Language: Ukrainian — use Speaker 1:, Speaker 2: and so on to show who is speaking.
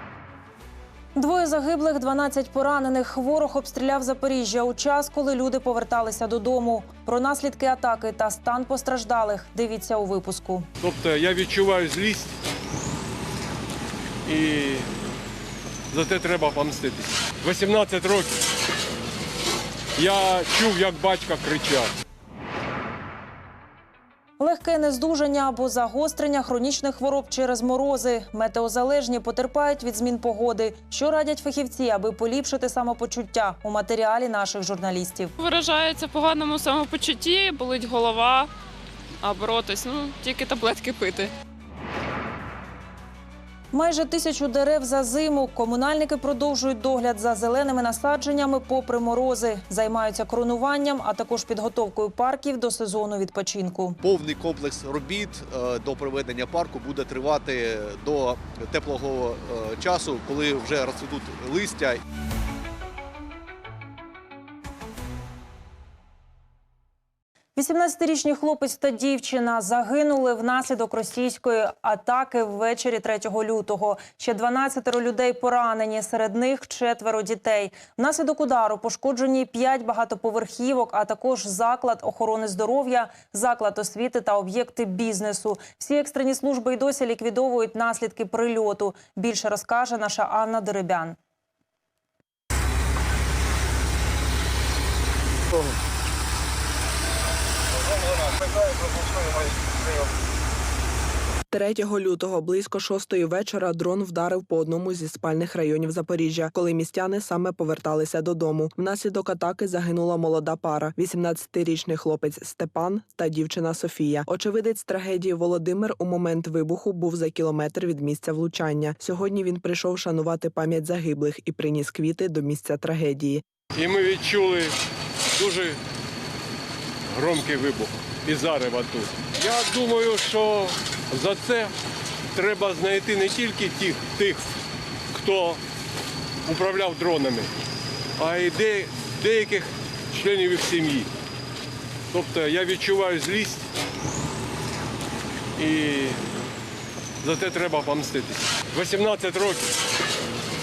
Speaker 1: Двоє загиблих, 12 поранених. Ворог обстріляв Запоріжжя у час, коли люди поверталися додому. Про наслідки атаки та стан постраждалих. Дивіться у випуску.
Speaker 2: Тобто я відчуваю злість і за те треба помститися. 18 років я чув, як батько кричав.
Speaker 1: Легке нездужання або загострення хронічних хвороб через морози. Метеозалежні потерпають від змін погоди. Що радять фахівці, аби поліпшити самопочуття у матеріалі наших журналістів.
Speaker 3: Виражається поганому самопочутті, болить голова, а боротись, ну тільки таблетки пити.
Speaker 1: Майже тисячу дерев за зиму. Комунальники продовжують догляд за зеленими насадженнями попри морози. Займаються кронуванням, а також підготовкою парків до сезону відпочинку.
Speaker 4: Повний комплекс робіт е, до проведення парку буде тривати до теплого е, часу, коли вже розцвітуть листя.
Speaker 1: 18-річний хлопець та дівчина загинули внаслідок російської атаки ввечері 3 лютого. Ще 12 людей поранені, серед них четверо дітей. Внаслідок удару пошкоджені 5 багатоповерхівок, а також заклад охорони здоров'я, заклад освіти та об'єкти бізнесу. Всі екстрені служби й досі ліквідовують наслідки прильоту. Більше розкаже наша Анна Деребян.
Speaker 5: – 3 лютого близько 6 вечора дрон вдарив по одному зі спальних районів Запоріжжя, коли містяни саме поверталися додому. Внаслідок атаки загинула молода пара: – 18-річний хлопець Степан та дівчина Софія. Очевидець трагедії Володимир у момент вибуху був за кілометр від місця влучання. Сьогодні він прийшов шанувати пам'ять загиблих і приніс квіти до місця трагедії.
Speaker 2: І ми відчули дуже громкий вибух і зарева тут. Я думаю, що за це треба знайти не тільки тих, тих хто управляв дронами, а й де, деяких членів їх сім'ї. Тобто я відчуваю злість і за те треба помститися. 18 років